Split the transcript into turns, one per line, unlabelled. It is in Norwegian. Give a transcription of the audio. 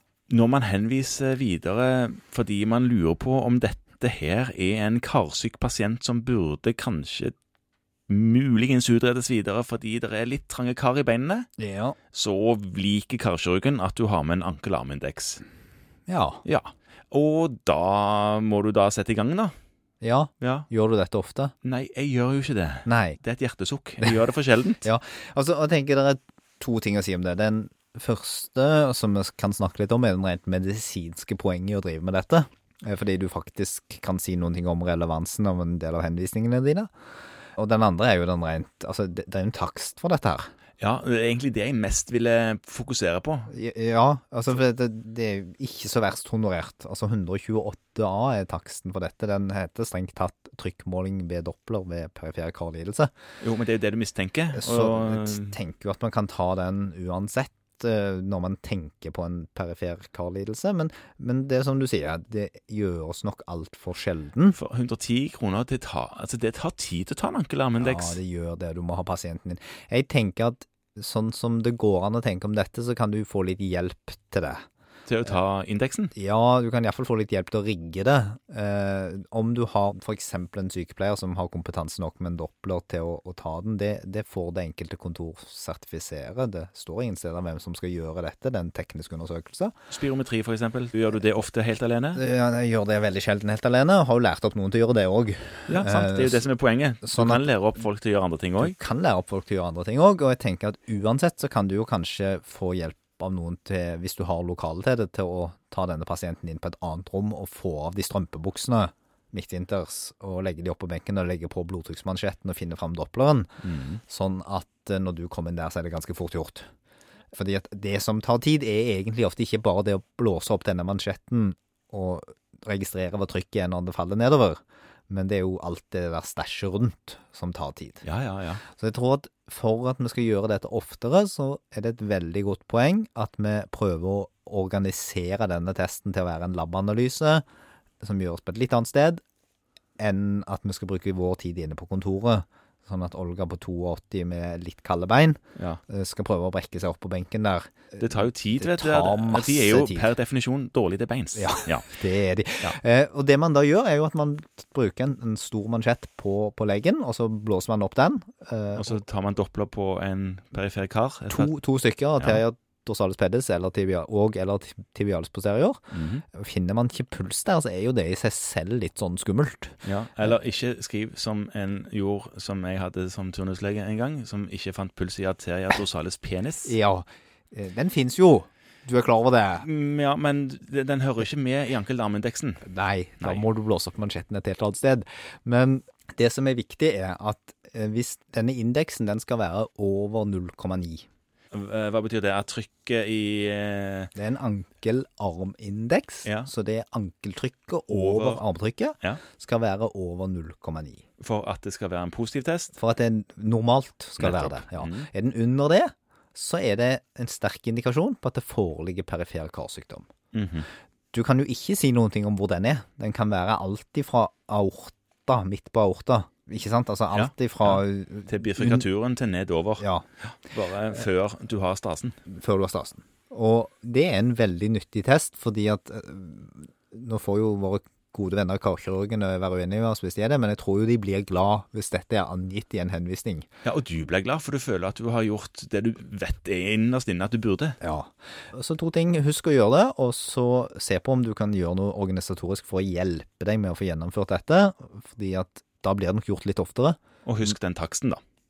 når man henviser videre fordi man lurer på om dette her er en karsyk pasient som burde kanskje muligens utredes videre fordi det er litt trange kar i beinene,
Ja.
så liker karkirurgen at du har med en ankel-arm-indeks.
ja.
Ja. Og da må du da sette i gang, da.
Ja.
Ja.
Gjør du dette ofte?
Nei, jeg gjør jo ikke det.
Nei.
Det er et hjertesukk. Jeg gjør det for sjeldent.
Ja. Altså, jeg tenker det er to ting å si om det. Den første, som vi kan snakke litt om, er den rent medisinske poenget i å drive med dette. Eh, Fordi du faktisk kan si noen ting om relevansen av en del av henvisningene dine. Og den andre er jo den rent Altså, det, det er jo en takst for dette her.
Ja, det er egentlig det jeg mest ville fokusere på.
Ja, altså for det, det er jo ikke så verst honorert. Altså 128A er taksten for dette. Den heter strengt tatt trykkmåling ved Doppler ved perifer karlidelse.
Jo, men det er jo det du mistenker.
Så jeg tenker jo at man kan ta den uansett. eh, Når man tenker på en perifer karlidelse. Men, men det er som du sier, det gjøres nok altfor sjelden.
For 110 kroner, det tar, altså det tar tid til å ta en
Ja,
ankelarmindeks.
det gjør det. Du må ha pasienten din. Jeg tenker at sånn som det går an å tenke om dette, så kan du få litt hjelp til det.
til å ta indeksen.
Ja, du kan iallfall få litt hjelp til å rigge det. Eh, om du har f.eks. en sykepleier som har kompetanse nok med en doppler til å, å ta den, det, det får det enkelte kontor sertifisere. Det står ingen steder hvem som skal gjøre dette, den tekniske undersøkelsen.
Spirometri, for eksempel. Gjør du det ofte helt alene?
Eh, Jeg gjør det veldig sjelden helt alene, og har jo lært opp noen til å gjøre det òg.
Ja, sant. Det er jo det som er poenget. Du
sånn
kan lære opp folk til å gjøre andre ting
Du
òg.
kan lære opp folk til å gjøre andre ting òg, og jeg tenker at uansett så kan du jo kanskje få hjelp av noen til, hvis du har lokale til det, til å ta denne pasienten inn på et annet rom og få av de strømpebuksene midtvinters, og legge de opp på benken og legge på blodtrykksmansjetten og finne fram doppleren, sånn at eh, når du kommer inn der, så er det ganske fort gjort. Fordi at det som tar tid, er egentlig ofte ikke bare det å blåse opp denne mansjetten og registrere hva trykket er når det faller nedover, men det er jo alt det der stæsjet rundt som tar tid.
Ja, ja, ja.
Så jeg tror at for at vi skal gjøre dette oftere, så er det et veldig godt poeng at vi prøver å organisere denne testen til å være en labanalyse som gjøres på et litt annet sted, enn at vi skal bruke vår tid inne på kontoret. Sånn at Olga på 82 med litt kalde bein
ja.
eh, skal prøve å brekke seg opp på benken der.
Det tar jo tid,
Eh, Det
vet du.
tar
at- at De er
masse
jo
tid.
per definisjon dårlige til beins.
Ja.
ja.
Det er de.
Ja.
Eh, og det man da gjør, er jo at man bruker en, en stor mansjett på, på leggen, og så blåser man opp den. eh,
Og så tar man doppler på en perifer kar. et
to, to stykker av
Ja.
Terrier dorsalis pedis eller tibia, og eller ti- tibialis posterior.
Mhm.
Finner man ikke puls der, så er jo det i seg selv litt sånn skummelt.
Ja, eller ikke skriv som en gjorde som jeg hadde som turnuslege en gang, som ikke fant puls i arteria dorsalis penis.
Ja, eh, den fins jo. Du er klar over det?
Mm, Ja, men den den hører ikke med i ankel-arm-indeksen.
Nei, da
Nei.
må du blåse opp mansjetten et helt annet sted. Men det som er viktig, er at eh, hvis denne indeksen den skal være over 0,9
Eh, Hva betyr det? Er trykket i eh,
Det er en ankel-arm-indeks,
Ja.
så det er ankeltrykket over,
Over.
armtrykket
Ja.
skal være over 0,9.
For at det skal være en positiv test?
For at det normalt skal
Nettopp.
være det. Ja.
Mhm.
Er den under det, så er det en sterk indikasjon på at det foreligger perifer karsykdom.
Mhm.
Du kan jo ikke si noen ting om hvor den er. Den kan være alt ifra aorta, midt på aorta, ikke sant? Altså alt ifra
Til bifurkaturen til nedover,
Ja,
bare før du har stasen.
før du har stasen. Og det er en veldig nyttig test, fordi at eh, Nå får jo våre gode venner karkirurgene være uenige med oss hvis de er det, men jeg tror jo de blir glad hvis dette er angitt i en henvisning.
Ja, Og du blir glad, for du føler at du har gjort det du vet er innerst inne at du burde.
Ja. Så to ting. Husk å gjøre det, og så se på om du kan gjøre noe organisatorisk for å hjelpe deg med å få gjennomført dette. fordi at da blir det nok gjort litt oftere,
Mm. Og husk den taksten, da.